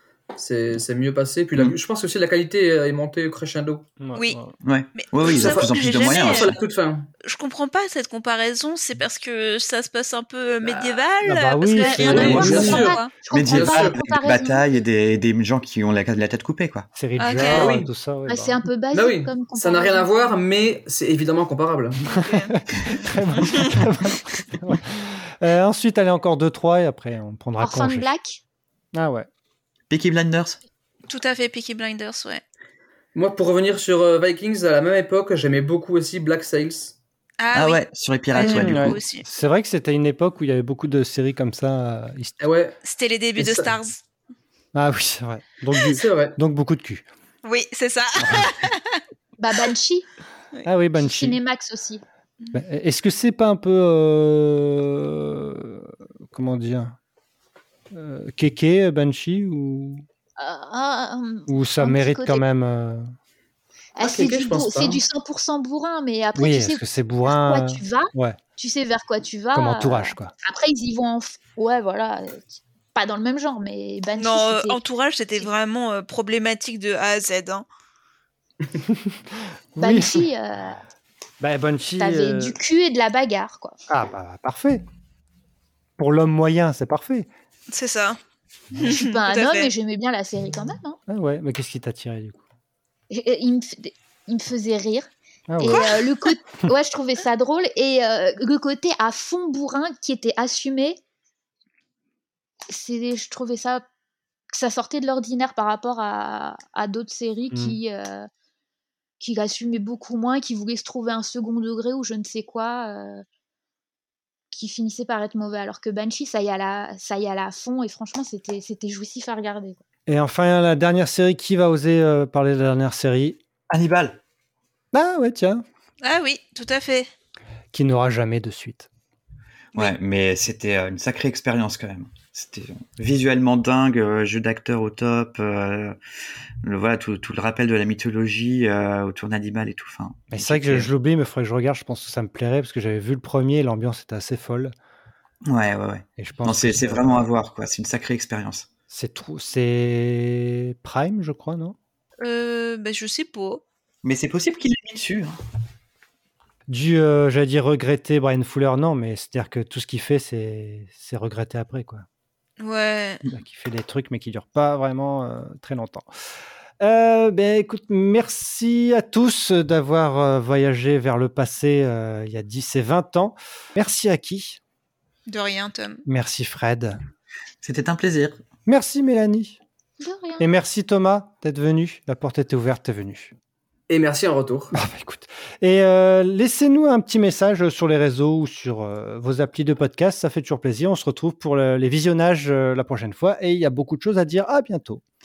c'est c'est mieux passé. Puis, la- Mm. je pense aussi que la qualité euh, est montée crescendo. Oui. Ouais. Mais Ouais, ouais, je ils ont de t'avoue plus en que plus j'ai de moyens, hein. jamais- Sur la toute fin. je comprends pas cette comparaison. C'est parce que ça se passe un peu euh, médiéval. Ah bah parce oui, que rien c'est- à voir bien pour moi, sûr. quoi. Je Mais comprends Dieu pas avec la des comparaison. batailles et des, des gens qui ont la, la tête coupée, quoi. Série de Ok. genre, Oui. tout ça. ouais, Ah, bah, c'est un peu basique Bah oui, comme ça n'a rien à comparaison. voir, mais c'est évidemment comparable. très bon. Très bon. Euh, ensuite, allez, encore 2-3 et après, on prendra Orphan congé. Black, Ah ouais. Peaky Blinders. Tout à fait, Peaky Blinders, ouais. Moi, pour revenir sur euh, Vikings, à la même époque, j'aimais beaucoup aussi Black Sails. Ah, Ah, oui. Euh, ouais, sur les pirates, Ah, ouais, du ouais. coup. aussi. C'est vrai que c'était une époque où il y avait beaucoup de séries comme ça. euh, hist- Ah ouais, C'était les débuts Et de ça- Stars. Ah oui, c'est vrai. Donc, du- c'est vrai. donc beaucoup de cul. Oui, c'est ça. bah Banshee, Ah oui, Banshee. Cinemax aussi. Bah, Est-ce que c'est pas un peu. euh, comment dire euh, Kéké, Banshee ou, Ah, ah, hum. ou ça Un petit mérite côté- quand même. euh, Ah, Ah, c'est quelqu'un, du, je pense bou- pas, c'est hein. du 100% bourrin, mais après Oui, tu sais est-ce que c'est vers bourrin quoi tu vas, ouais. tu sais vers quoi tu vas. comme euh, entourage, quoi. Après ils y vont en... f- Ouais, voilà, euh, pas dans le même genre, mais Banshee Non, euh, c'était- entourage, c'était c'est- vraiment euh, problématique de A à Z. hein. Oui. Banshee, euh, Bah, Banshee. t'avais euh, du cul et de la bagarre, quoi. Ah, bah, parfait. Pour l'homme moyen, c'est parfait. C'est ça. Je suis pas Tout un à homme fait. et j'aimais bien la série quand même. hein. Ah ouais, mais qu'est-ce qui t'a tiré du coup Je- euh, il, me f- il me faisait rire. ah Et ouais. euh, le côté, ouais, je trouvais ça drôle. Et euh, le côté à fond bourrin qui était assumé, c'est, je trouvais ça, que ça sortait de l'ordinaire par rapport à, à d'autres séries Mm. qui, euh, qui l'assumaient beaucoup moins, qui voulaient se trouver un second degré ou je ne sais quoi, euh, qui finissaient par être mauvais. Alors que Banshee, ça y allait, à- ça y allait à fond et franchement, c'était, c'était jouissif à regarder. quoi. Et enfin, la dernière série, qui va oser euh, parler de la dernière série Hannibal. Ah ouais, tiens, Ah oui, tout à fait. qui n'aura jamais de suite. Ouais, mais c'était euh, une sacrée expérience quand même. C'était euh, visuellement dingue, euh, jeu d'acteur au top, euh, le, voilà tout, tout le rappel de la mythologie euh, autour d'Hannibal et tout. Enfin, Mais c'est vrai que je, je l'oublie, mais il faudrait que je regarde, je pense que ça me plairait, parce que j'avais vu le premier, l'ambiance était assez folle. euh, Ouais, ouais, ouais. Et je pense Non, que c'est c'est vraiment à voir, quoi. C'est une sacrée expérience. C'est trou- c'est Prime, je crois, non Euh, ben, je sais pas. Mais c'est possible qu'il ait mis dessus. hein. Du, euh, j'allais dire regretter Brian Fuller, non, mais c'est-à-dire que tout ce qu'il fait, c'est c'est regretté après, quoi. Ouais. qui fait des trucs mais qui durent pas vraiment euh, très longtemps. Euh, ben, écoute, merci à tous d'avoir euh, voyagé vers le passé euh, il y a 10 et 20 ans. Merci à qui De rien, Tom. Merci Fred. C'était un plaisir. Merci Mélanie. De rien. Et merci Thomas d'être venu. La porte était ouverte, t'es venu. Et merci en retour. Ah, bah, écoute. Et euh, laissez-nous un petit message sur les réseaux ou sur euh, vos applis de podcast. Ça fait toujours plaisir. On se retrouve pour le- les visionnages euh, la prochaine fois. Et il y a beaucoup de choses à dire. À bientôt.